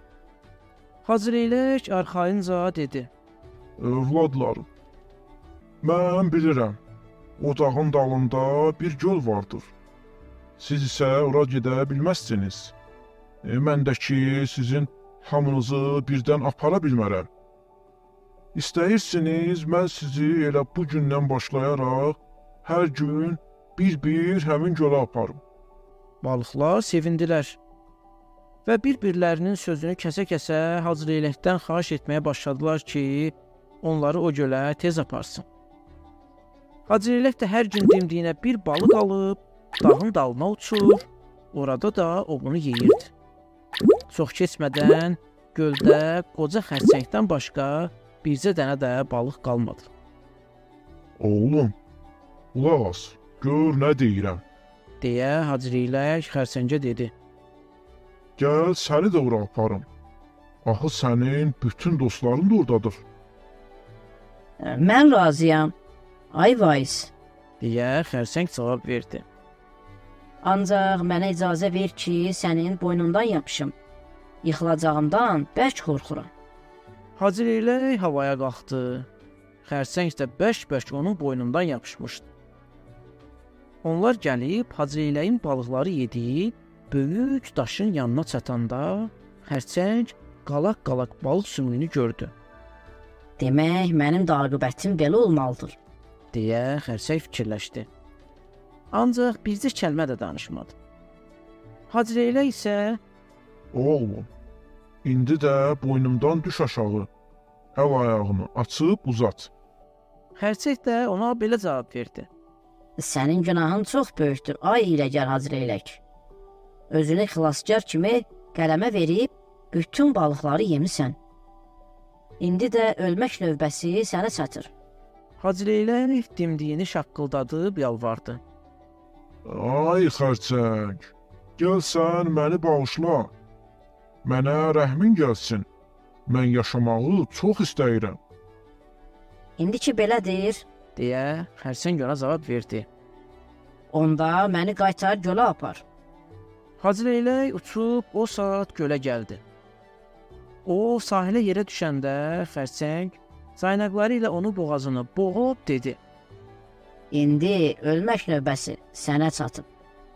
Hacı Leylək arxayınca dedi. Övladlarım, mən bilirəm, o dağın dalında bir göl vardır. Siz isə ora gedə bilməzsiniz. E, mən də ki, sizin hamınızı birdən apara bilmərəm. İstəyirsiniz, mən sizi elə bu gündən başlayaraq hər gün bir-bir həmin gölə aparım. Balıqlar sevindilər və bir-birlərinin sözünü kəsə-kəsə Hacı Leyləkdən xahiş etməyə başladılar ki, onları o gölə tez aparsın. Hacı Leylək də hər gün dimdiyinə bir balıq alıb dağın dalına uçur, orada da ovunu yeyirdi. Çox keçmədən göldə qoca xərçəngdən başqa bircə dənə də balıq qalmadı. Oğlum, qulaq as, gör nə deyirəm. deyə Hacı Leylək xərçəngə dedi. Gəl səni də ora aparım. Axı sənin bütün dostların da ordadır. Mən razıyam. Ay vaiz. deyə xərçəng cavab verdi. Ancaq mənə icazə ver ki, sənin boynundan yapışım. Yıxılacağımdan bərk qorxuram. Hacı Leylək havaya qalxdı. Xərçəng də bərk-bərk onun boynundan yapışmışdı. Onlar gəlib Hacı Leyləyin balıqları yediyi böyük daşın yanına çatanda xərçəng qalaq-qalaq balıq sümüyünü gördü. Demək, mənim də aqibətim belə olmalıdır. deyə xərçəng fikirləşdi. Ancaq bircə kəlmə də danışmadı. Hacı Leyla isə Oğlum, indi də boynumdan düş aşağı. Əl ayağını açıb uzat. xərçəng də ona belə cavab verdi. Sənin günahın çox böyükdür, ay hiyləgər Hacı Leylək. Özünü xilaskar kimi qələmə verib bütün balıqları yemisən. İndi də ölmək növbəsi sənə çatır. Hacı Leyla dimdiyini şaqqıldadıb yalvardı. Ay xərçəng, gəl sən məni bağışla. Mənə rəhmin gəlsin. Mən yaşamağı çox istəyirəm. İndi ki belədir, deyə xərçəng ona cavab verdi. onda məni qaytar gölə apar. Hacı Leylək uçub o saat gölə gəldi. O sahilə yerə düşəndə xərçəng caynaqları ilə onu boğazını boğub dedi: İndi ölmək növbəsi sənə çatıb.